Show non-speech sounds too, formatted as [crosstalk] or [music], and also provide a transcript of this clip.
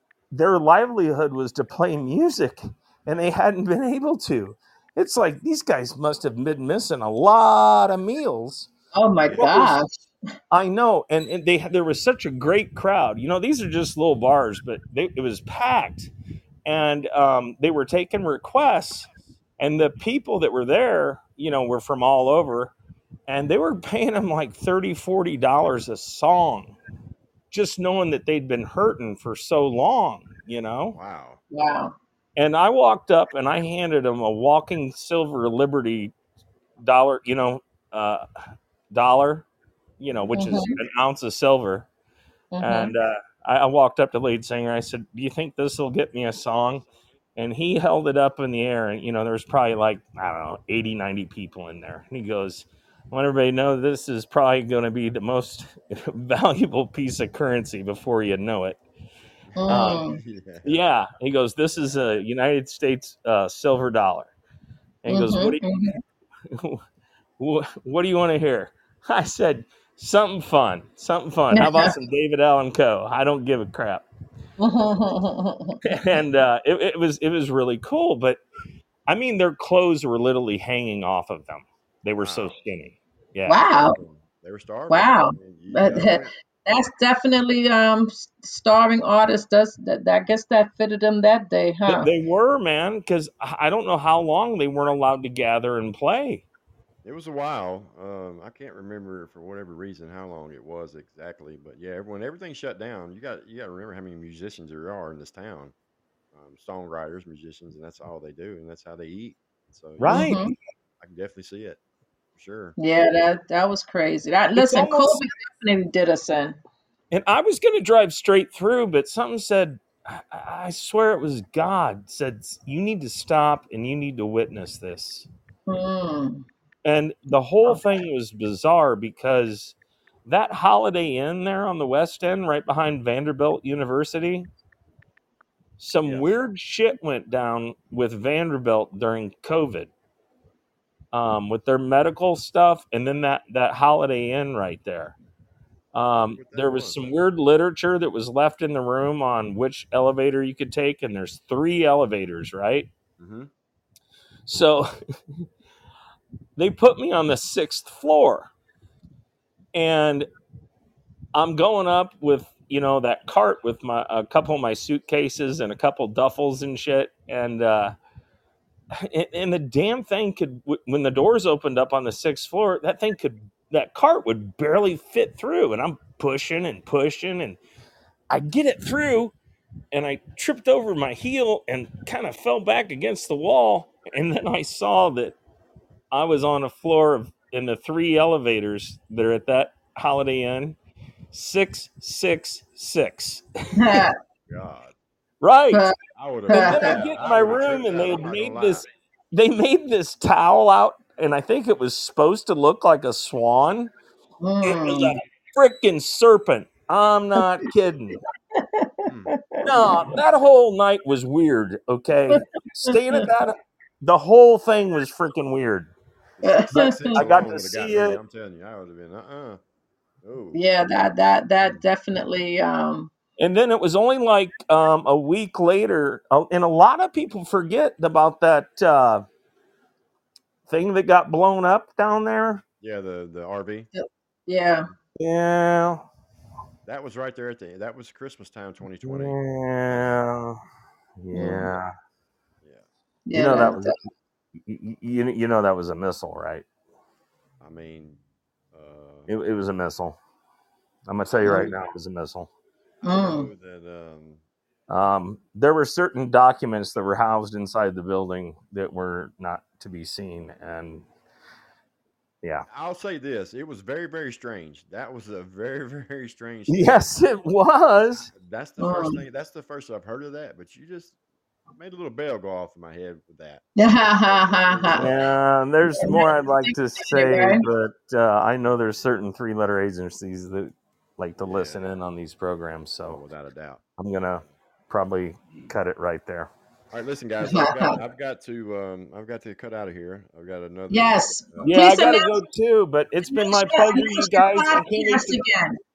their livelihood was to play music and they hadn't been able to. It's like these guys must have been missing a lot of meals. Oh my Yeah. What was gosh. I know, and, and they there was such a great crowd. You know, these are just little bars, but they, it was packed, and um, they were taking requests, and the people that were there, you know, were from all over, and they were [laughs] paying them like 30 40 dollars a song, just knowing that they'd been hurting for so long. You know, Wow. Wow. and I walked up and I handed them a walking silver Liberty dollar, you know, uh, dollar, you know, which is Mm-hmm. an ounce of silver. Mm-hmm. And uh, I, I walked up to the lead singer. I said, "Do you think this will get me a song?" And he held it up in the air, and you know, there was probably like I don't know, 80, 90 people in there. And he goes, "I want everybody to know this is probably going to be the most [laughs] valuable piece of currency before you know it." Um, Mm. [laughs] yeah. yeah, he goes, "This is a United States uh, silver dollar." And he goes, "What do Mm-hmm. you, what, what do you [laughs] want to hear?" I said, "Something fun, something fun. How about some [laughs] David Allan Coe? I don't give a crap." [laughs] And uh, it, it was it was really cool. But I mean, their clothes were literally hanging off of them. They were so skinny. Yeah. wow. They were starving. Wow. I mean, you That, gotta that- win. that's definitely um s- starving artist. Does that? I guess that fitted them that day, They, huh? they were man, because I don't know how long they weren't allowed to gather and play. It was a while. Um, I can't remember for whatever reason how long it was exactly, but yeah, when everything shut down, you got you got to remember how many musicians there are in this town, um, songwriters, musicians, and that's all they do, and that's how they eat. So yeah, Right. hmm I can definitely see it for sure. Yeah, that that was crazy. That It's listen, almost COVID definitely did us in. And I was going to drive straight through, but something said, I, I swear it was God said, you need to stop and you need to witness this. Mm. And the whole thing was bizarre because that Holiday Inn there on the West End, right behind Vanderbilt University, some Yeah. weird shit went down with Vanderbilt during COVID. Um, with their medical stuff, and then that that Holiday Inn right there. Um, there was was. some weird literature that was left in the room on which elevator you could take, and there's three elevators, right? hmm So [laughs] they put me on the sixth floor, and I'm going up with you know that cart with my a couple of my suitcases and a couple duffels and shit, and uh, [sighs] and, and the damn thing could when the doors opened up on the sixth floor, that thing could that cart would barely fit through, and I'm pushing and pushing, and I get it through, and I tripped over my heel and kind of fell back against the wall, and then I saw that I was on a floor of in the three elevators that are at that Holiday Inn, six six six. God, Right. I would have. Then I get in my would room and they had made this they made this towel out and I think it was supposed to look like a swan. It was mm. a freaking serpent. I'm not kidding. Mm. No, that whole night was weird, okay? Staying at that the whole thing was freaking weird. The six But [laughs] six six I got alone to would got see it. I'm telling you, I would have been. Uh uh Oh, Yeah, that that that definitely. Um, And then it was only like um, a week later, uh, and a lot of people forget about that uh, thing that got blown up down there. yeah, the the RV. yeah. Yeah, That was right there at the. That was Christmas time, 2020. yeah, yeah. Yeah. Yeah, you know that that, was that- you, you you know that was a missile, right? I mean, uh, It, it was a missile. I'm gonna tell you right Mm. now, it was a missile. Mm. that. Um, Um, there were certain documents that were housed inside the building that were not to be seen, and yeah, I'll say this: it was very, very strange. That was a very, [laughs] very strange. Thing. yes, it was. That's the first Mm. thing. That's the first I've heard of that. But you just made a little bell go off in my head with that. [laughs] Yeah, there's more I'd like to say, but uh, I know there's certain three-letter agencies that like to Yeah. listen in on these programs, Oh, so without a doubt. I'm gonna probably cut it right there. All right, listen, guys. I've got, I've got to, um, I've got to cut out of here. I've got another. Yes. Uh, Yeah, I gotta go too, but it's been my pleasure, you guys. I can't wait podcast to, again.